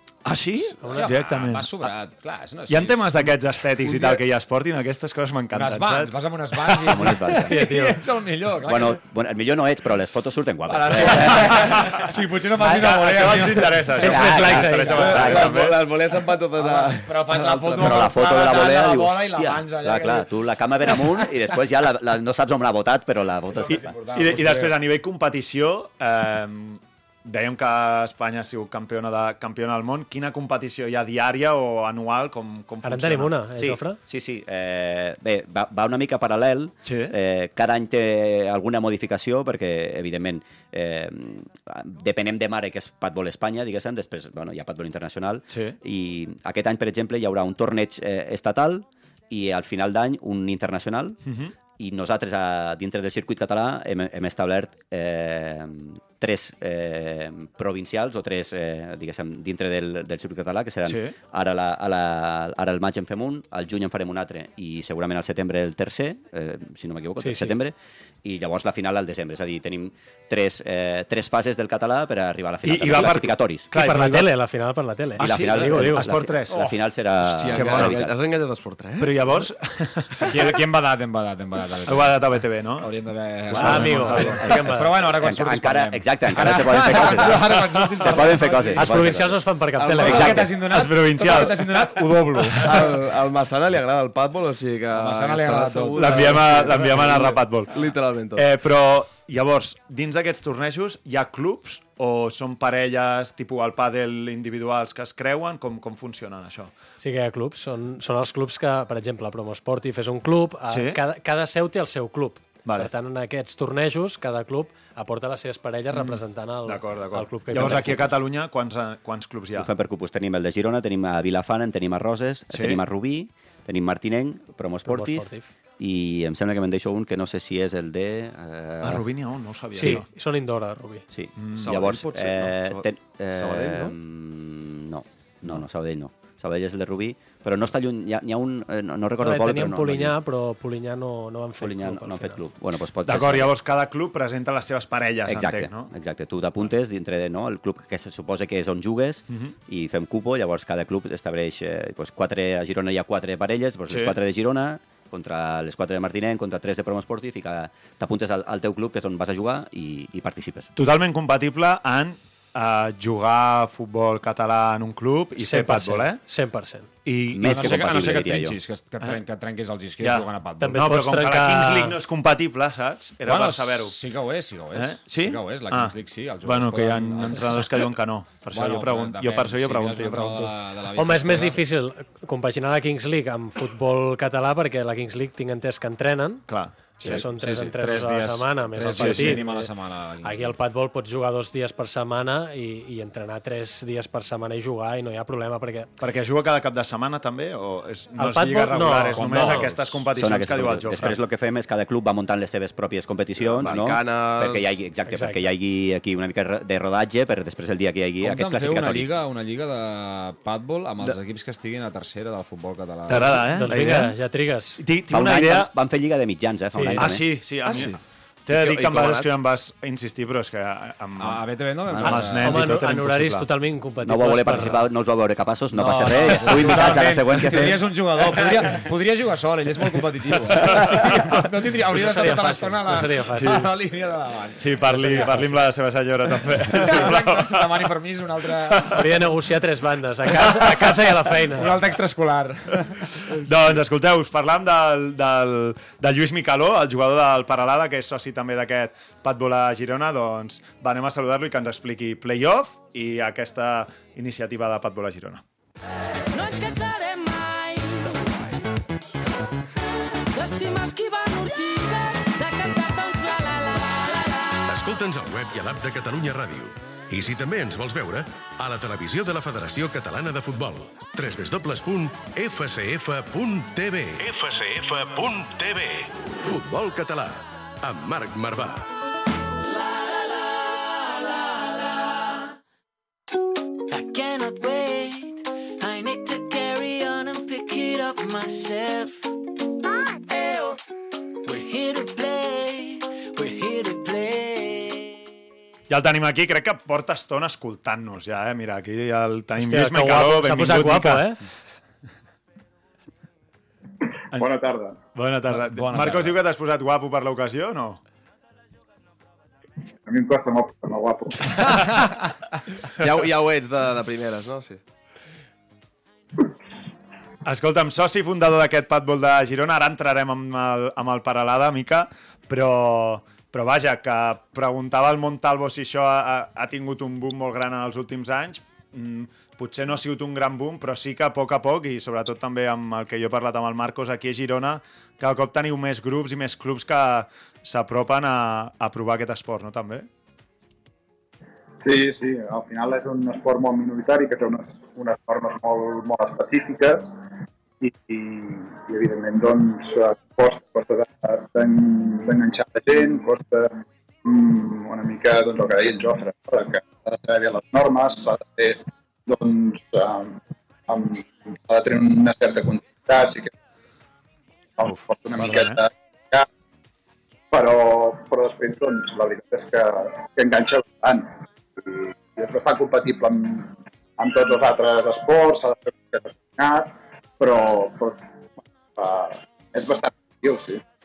Ah, sí? Sí, home, Directament. Vas sobrat, clar. És una, Hi ha temes d'aquests estètics i Un tal dia- que ja es portin, aquestes coses m'encanten, Unes vans, vas amb unes vans i... Amb unes vans. Hòstia, tio. I ets el millor, clar. Bueno, bueno, el millor no ets, però les fotos surten Ara, guapes. Eh, no. sí, potser no facis una Això volea, ens tio. interessa. Tens Això més ens likes a interessa Instagram. bastant, Clar, també. Les voles se'n van totes a... Però fas la foto, però la foto de la volea la dius... bola i la "Hòstia, mans allà. clar, clar, tu la cama ben amunt i després ja la, la, no saps on l'ha botat, però la botes... I, i, de- I després, a nivell competició, eh, dèiem que Espanya ha sigut campiona, de, campiona del món. Quina competició hi ha diària o anual? Com, com Ara en funciona? tenim una, eh, Sí, Jofre? sí, sí. Eh, bé, va, va una mica paral·lel. Sí. Eh, cada any té alguna modificació, perquè, evidentment, eh, depenem de mare, que és Patbol Espanya, diguéssim, després bueno, hi ha Patbol Internacional, Sí. i aquest any, per exemple, hi haurà un torneig eh, estatal i al final d'any un internacional, Mhm. i nosaltres, a, dintre del circuit català, hem, hem establert eh, tres eh, provincials, o tres, eh, diguéssim, dintre del, del circuit català, que seran Sí. sí. Ara, la, a la, ara el maig en fem un, al juny en farem un altre i segurament al setembre el tercer, eh, si no m'equivoco, Sí, sí, sí. setembre, i llavors la final al desembre. És a dir, tenim tres, eh, tres fases del català per arribar a la final. I- i també va per- classificatoris. Clar, Clar, I per i la va- tele, la final per la tele. Ah, I la sí? final, Digo, la- digo. la- Esport 3. La, final serà... Hòstia, que Ah, que serà bona, bona, revisada. has enganyat Esport eh? 3. Però llavors, Aquí, aquí hem badat, hem badat, hem badat. heu anat a BTV, no? Hauríem d'haver... Ah, amigo. Sí que em va. Però bueno, ara quan Enca- surtis encara, parlem. exacte, encara se poden fer coses. eh? Ara quan surtis Se poden fer coses. Els provincials no es fan per cap tele. Tot el Exacte. que t'has indonat, Els provincials. Tot el que t'has indonat, ho doblo. Al, al Massana li agrada el pàtbol, o sigui que... Al Massana li agrada tot. estarà segur de- L'enviem a, l'enviem a anar a Rapatbol. Literalment tot. Eh, però, llavors, dins d'aquests tornejos hi ha clubs o són parelles tipus al pàdel individuals que es creuen? Com, com funcionen això? Sí que hi ha clubs. Són, són els clubs que, per exemple, a Promosportif és un club, a, Sí. sí? cada, cada seu té el seu club. Vale. Per tant, en aquests tornejos, cada club aporta les seves parelles representant el, D'acord, el d'acord. club que hi Llavors, competi. aquí a Catalunya, quants, eh, quants clubs hi Ho ha? fem per cupos. Tenim el de Girona, tenim a Vilafant, en tenim a Roses, Sí. sí. tenim a Rubí, tenim Martinenc, Promosportif, Promosportif. i em sembla que me'n deixo un que no sé si és el de... Eh... A Ah, Rubí n'hi ha un, no ho sabia. Sí, això. i són indoor, eh, a Rubí. Sí. Mm, Sabadell Llavors, potser, eh, no? Saba- ten, eh, Sabadell, no? No, no, no, Sabadell no. Sabadell és el de Rubí, però no està lluny, hi ha, hi ha un... eh, No, no Recordo, recordo el poble, tenia però un no. Polinyà, però Polinyà no, no van no, fer Polinyà club. no, al no ha fet final. club. Bueno, doncs pot ser D'acord, Sabadell. llavors cada club presenta les seves parelles, Exacte, entenc, no? exacte. Tu t'apuntes dintre de, no, el club que se suposa que és on jugues Mhm. i fem cupo, llavors cada club estableix eh, doncs quatre, a Girona hi ha quatre parelles, doncs Sí. les quatre de Girona contra les quatre de Martinenc, contra tres de Promo Esportif i cada- t'apuntes al, al teu club que és on vas a jugar i, i participes. Totalment compatible en eh, jugar a futbol català en un club i fer pàtbol, eh? 100%. I, Més i que no sé, que, a no sé que et compatible, diria pinxis, que, es- que, tren, que et trenquis els isquios Ja. jugant a pàdol. També no, però pots com que la trencar- Kings League no és compatible, saps? Era bueno, per saber-ho. Sí que ho és, sí que ho és. Eh? Sí? sí Ah. que ho és, la Kings League sí. Els jugadors bueno, que hi ha poden- els- entrenadors que diuen que no. Per això bueno, jo, pregun jo, per això jo pregunto. Jo pregunto. Home, és més difícil compaginar la Kings League amb futbol català perquè la Kings League tinc entès que entrenen, Clar. sí, que són tres sí, sí. entrenos a la setmana, més el tres partit. dies mínim a la setmana. la Kings Aquí al League. Patbol pots jugar dos dies per setmana i, i entrenar tres dies per setmana i jugar i no hi ha problema perquè Perquè juga cada cap de setmana, també? O és, no El és lliga padbol, regular, no. és només No. aquestes Són competicions aquestes que diu el competicions. Jofre. Després el que fem és cada club va muntant les seves pròpies competicions, no? Americanes. Perquè hi hagi, exacte, Exacte. perquè hi hagi aquí una mica de rodatge, per després el dia que hi hagi Com aquest vam fer una classificatori. lliga, una lliga de pàdbol amb els equips que estiguin a tercera del futbol català. T'agrada, eh? doncs la vinga, idea? ja trigues. Tinc, tinc Fa un una any idea... van, van fer lliga de mitjans, eh? Fa un Sí. any, Ah, també. sí, sí. A Ah, mi... sí? T'he I de que- dir i que em com ha vas anat? escriure, em vas insistir, però és que... eh, Amb... Ah, A BTV no vam Amb veure- els nens Ah, Home, i en, tot era en horaris impossible. totalment incompatibles. No va voler per- participar, no els va veure capassos, no, passa res, esteu invitats a la totalment. següent que fem. Tindries un jugador, podria, podria jugar sol, ell és molt competitiu. Eh? No tindria, hauria No d'estar seria tota fàcil, l'estona a, la- no seria fàcil. a la línia de davant. Sí, parli, parli amb la seva senyora, també. Sí, sí. Exacte, demani permís un altre, Hauria de negociar tres bandes, a casa, a casa i a la feina. un altre extraescolar. Doncs escolteu, us parlam del, del, del Lluís Micaló, el jugador del Paralada, que és soci també d'aquest Patbol a Girona, doncs va, anem a saludar-lo i que ens expliqui Playoff i aquesta iniciativa de Patbol a Girona. No ens cansarem mai d'estimar esquivant ortigues, de cantar tots la la la la la. Escolta'ns al web i a l'app de Catalunya Ràdio. I si també ens vols veure, a la televisió de la Federació Catalana de Futbol. www.fcf.tv fcf.tv Futbol català, amb Marc Marvà. I cannot wait. I need to carry on and pick it up myself. Ew. We're here to play. We're here to play. Ja el tenim aquí, crec que porta estona escoltant-nos ja, eh? Mira, aquí ja el tenim. Hòstia, Lluís que Micaló, guapo, S'ha posat benvingut, guapo, Mica. eh? Bona tarda. Bona tarda. Bona Marcos tarda. diu que t'has posat guapo per l'ocasió, no? A mi em costa molt posar-me guapo. Ja, ho- ja ho ets de, de primeres, no? Sí. Escolta'm, soci fundador d'aquest Patbol de Girona, ara entrarem amb el, amb el Paralada, mica, però, però vaja, que preguntava el Montalvo si això ha, ha- ha tingut un boom molt gran en els últims anys. Mm, potser no ha sigut un gran boom, però sí que a poc a poc, i sobretot també amb el que jo he parlat amb el Marcos aquí a Girona, cada cop teniu més grups i més clubs que s'apropen a, a provar aquest esport, no també? Sí, sí, al final és un esport molt minoritari, que té unes, unes normes molt, molt específiques i, i, i evidentment, doncs, eh, costa, costa de- d'en- d'enganxar la gent, costa mm, una mica doncs, el que deia el Jofre, no? que s'ha de saber bé les normes, s'ha de ser, doncs, eh, amb, s'ha de tenir una certa quantitat, sí que Uf, Uf, costa una perdona, mica de... Però, però després, doncs, la veritat és que, que enganxa bastant. I, i és bastant compatible amb, amb tots els altres esports, s'ha de fer un determinat, però, però eh, és bastant útil, sí.